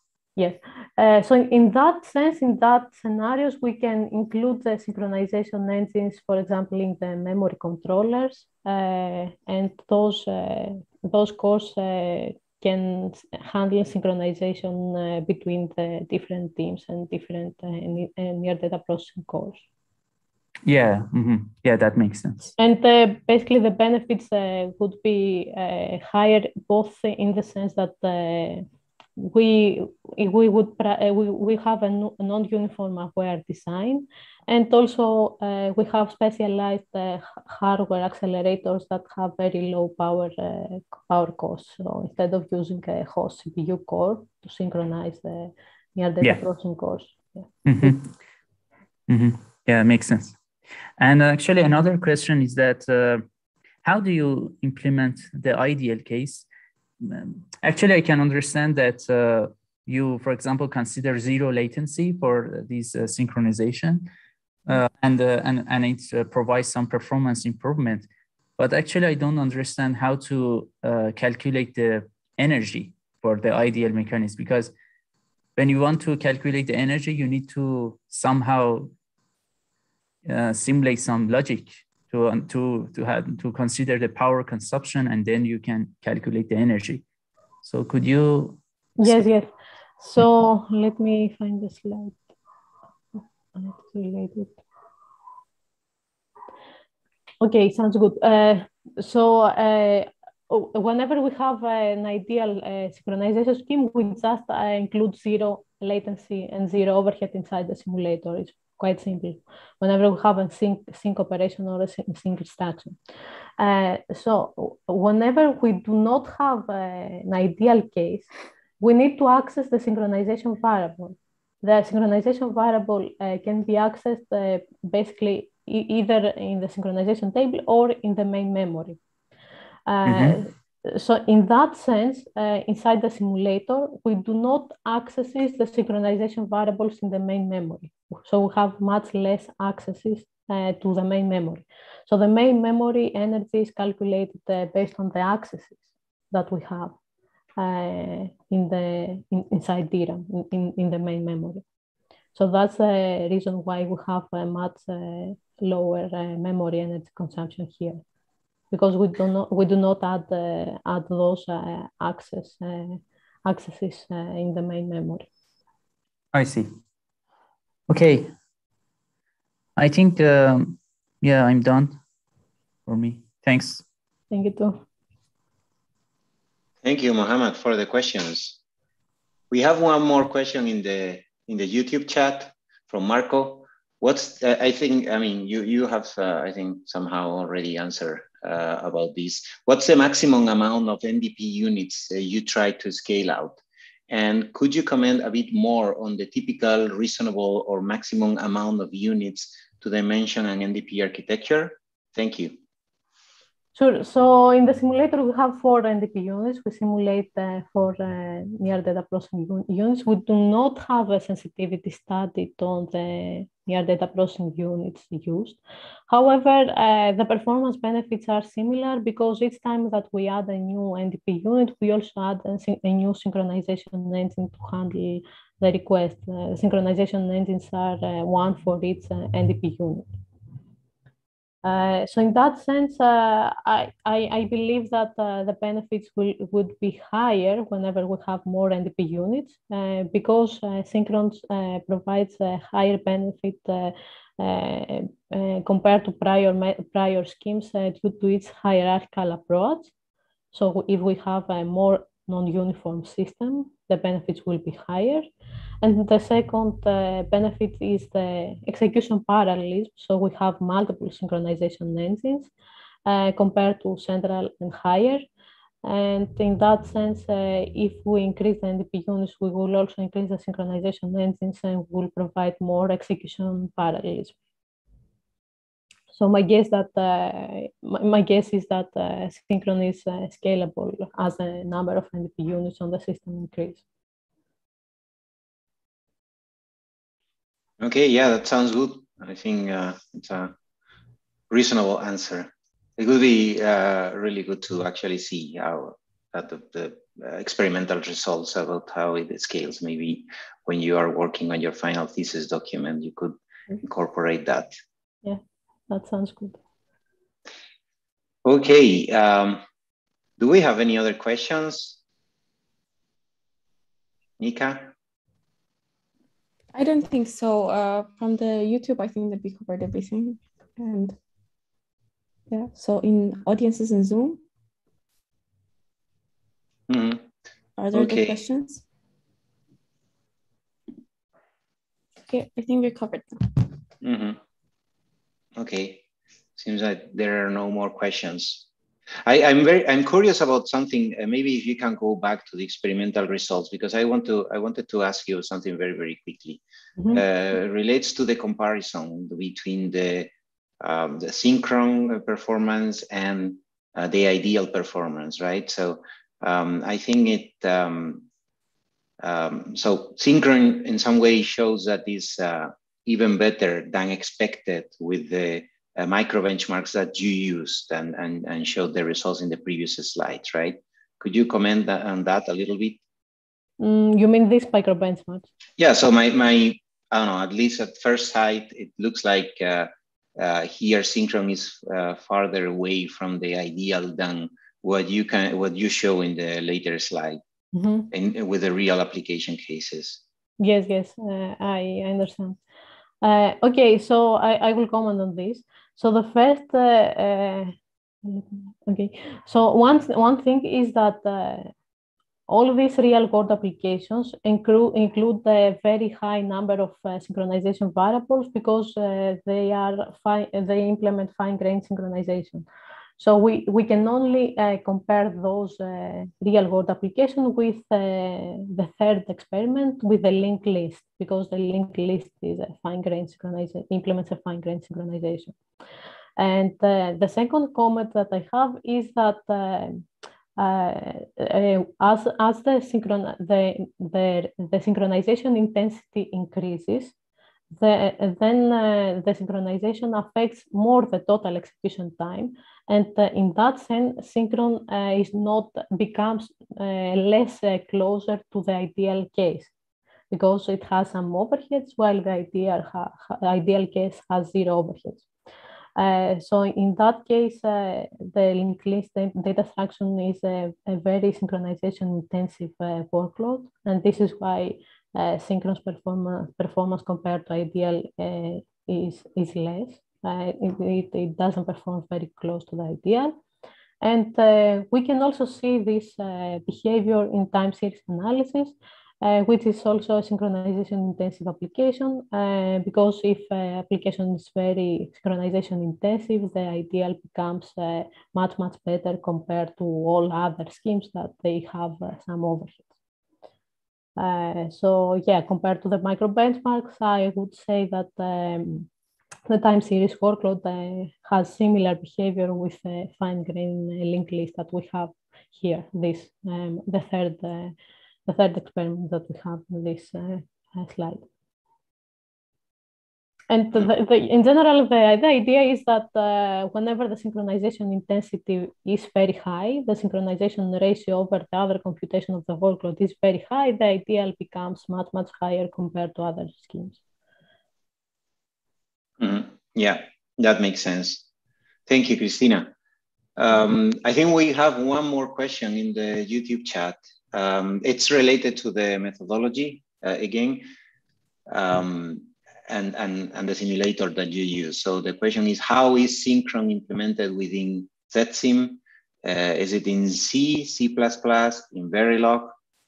Yes. Uh, so in that sense, in that scenarios, we can include the synchronization engines, for example, in the memory controllers, uh, and those uh, those cores uh, can handle synchronization uh, between the different teams and different uh, near data processing cores. Yeah, mm-hmm. yeah, that makes sense. And basically, the benefits would be higher, both in the sense that we we would uh, we, we have a, non-uniform aware design and also uh, we have specialized uh, hardware accelerators that have very low power uh, power costs so instead of using a host cpu core to synchronize the near data yeah. processing cores yeah. Mm-hmm. Mm-hmm. yeah makes sense and actually another question is that uh, how do you implement the ideal case actually, I can understand that uh, you, for example, consider zero latency for this uh, synchronization, uh, and uh, and and it uh, provides some performance improvement. But actually, I don't understand how to uh, calculate the energy for the ideal mechanism because when you want to calculate the energy, you need to somehow simulate some logic to um, to to have to consider the power consumption and then you can calculate the energy. So could you yes yes. So let me find the slide. Related okay sounds good. Uh, so uh, whenever we have an ideal uh, synchronization scheme we just uh, include zero latency and zero overhead inside the simulator. It's quite simple whenever we have a sync, sync operation or a sync instruction. Uh, so whenever we do not have uh, an ideal case, we need to access the synchronization variable. The synchronization variable uh, can be accessed uh, basically e either in the synchronization table or in the main memory. Uh, mm-hmm so in that sense, uh, inside the simulator, we do not access the synchronization variables in the main memory. So we have much less accesses uh, to the main memory. So the main memory energy is calculated uh, based on the accesses that we have uh, in the in, inside DRAM in, in the main memory. So that's the reason why we have a much uh, lower uh, memory energy consumption here, because we do not we do not add uh, add those access accesses in the main memory. I see. Okay. I think, um, yeah, I'm done for me. Thanks. Thank you too. Thank you, Mohammed, for the questions. We have one more question in the in the YouTube chat from Marco. What's uh, I think I mean you you have uh, I think somehow already answered uh, about this. What's the maximum amount of NDP units uh, you try to scale out? And could you comment a bit more on the typical reasonable or maximum amount of units to dimension an NDP architecture? Thank you. Sure. So in the simulator, we have four NDP units. We simulate uh, four uh, near data processing units. We do not have a sensitivity study on the near data processing units used. However, uh, the performance benefits are similar because each time that we add a new NDP unit, we also add a, a new synchronization engine to handle the request. Uh, synchronization engines are uh, one for each uh, NDP unit. Uh, so in that sense, uh, I, I, I, believe that uh, the benefits will, would be higher whenever we have more NDP units uh, because uh, Synchrons provides a higher benefit compared to prior, prior schemes due to its hierarchical approach. So if we have more non-uniform system, the benefits will be higher. And the second uh, benefit is the execution parallelism. So we have multiple synchronization engines uh, compared to central and higher. And in that sense, uh, if we increase the NDP units, we will also increase the synchronization engines and will provide more execution parallelism. So my guess that uh, my, my, guess is that uh, Synchron is uh, scalable as the number of NDP units on the system increase. Okay, yeah, that sounds good. I think uh, it's a reasonable answer. It would be uh, really good to actually see how that the, the experimental results about how it scales. Maybe when you are working on your final thesis document, you could mm-hmm. incorporate that. Yeah, that sounds good. Okay. Um, do we have any other questions? Nika? I don't think so. Uh, from the YouTube, I think that we covered everything. And yeah, so in audiences in Zoom, mm-hmm. are there okay. questions? Okay, I think we're covered them. Mm-hmm. Okay, seems like there are no more questions. I, am very I'm curious about something. Uh, maybe if you can go back to the experimental results because I want to I wanted to ask you something very very quickly. Mm-hmm. Uh, relates to the comparison between the um, the synchron performance and uh, the ideal performance, right? So um, I think it um, um so synchron in some way shows that is uh, even better than expected with the uh, micro benchmarks that you used and, and, and showed the results in the previous slides, right? Could you comment that, on that a little bit? Mm, you mean this micro benchmarks? Yeah, so my, my, I don't know, at least at first sight, it looks like uh, uh, here Synchron is uh, farther away from the ideal than what you can, what you show in the later slide mm-hmm. in, with the real application cases. Yes, yes, uh, I understand. Uh, okay, so I, I will comment on this. So the first, uh, uh, okay, so one, one thing is that uh, all these real world applications include, include a very high number of uh, synchronization variables because uh, they are fine, they implement fine-grained synchronization. So we, we can only uh, compare those uh, real world applications with uh, the third experiment with the linked list because the linked list is a fine-grained synchronization, implements a fine-grained synchronization. And uh, the second comment that I have is that uh, uh, as, as the, synchron the, the, the synchronization intensity increases, the, then uh, the synchronization affects more the total execution time. And uh, in that sense, synchron uh, is not becomes uh, less uh, closer to the ideal case because it has some overheads while the ideal, ideal case has zero overheads. Uh, so in that case, the linked list data extraction is a, a very synchronization intensive workload. And this is why uh, Synchron's performance, performance compared to ideal uh, is, is less. Uh, it, it, it, doesn't perform very close to the ideal. And uh, we can also see this uh, behavior in time series analysis, uh, which is also a synchronization intensive application, uh, because if uh, application is very synchronization intensive, the ideal becomes uh, much, much better compared to all other schemes that they have some overheads. So yeah, compared to the micro benchmarks, I would say that um, the time series workload uh, has similar behavior with the fine grain linked list that we have here, this, um, the, third, uh, the third experiment that we have in this uh, slide. And the, the, in general, the, the idea is that uh, whenever the synchronization intensity is very high, the synchronization ratio over the other computation of the workload is very high, the ideal becomes much, much higher compared to other schemes. Mm-hmm. Yeah, that makes sense. Thank you, Christina. Um, I think we have one more question in the YouTube chat. Um, it's related to the methodology uh, again um, and, and, and the simulator that you use. So the question is, how is Synchron implemented within ZSIM? Uh, is it in C, C++, in Verilog?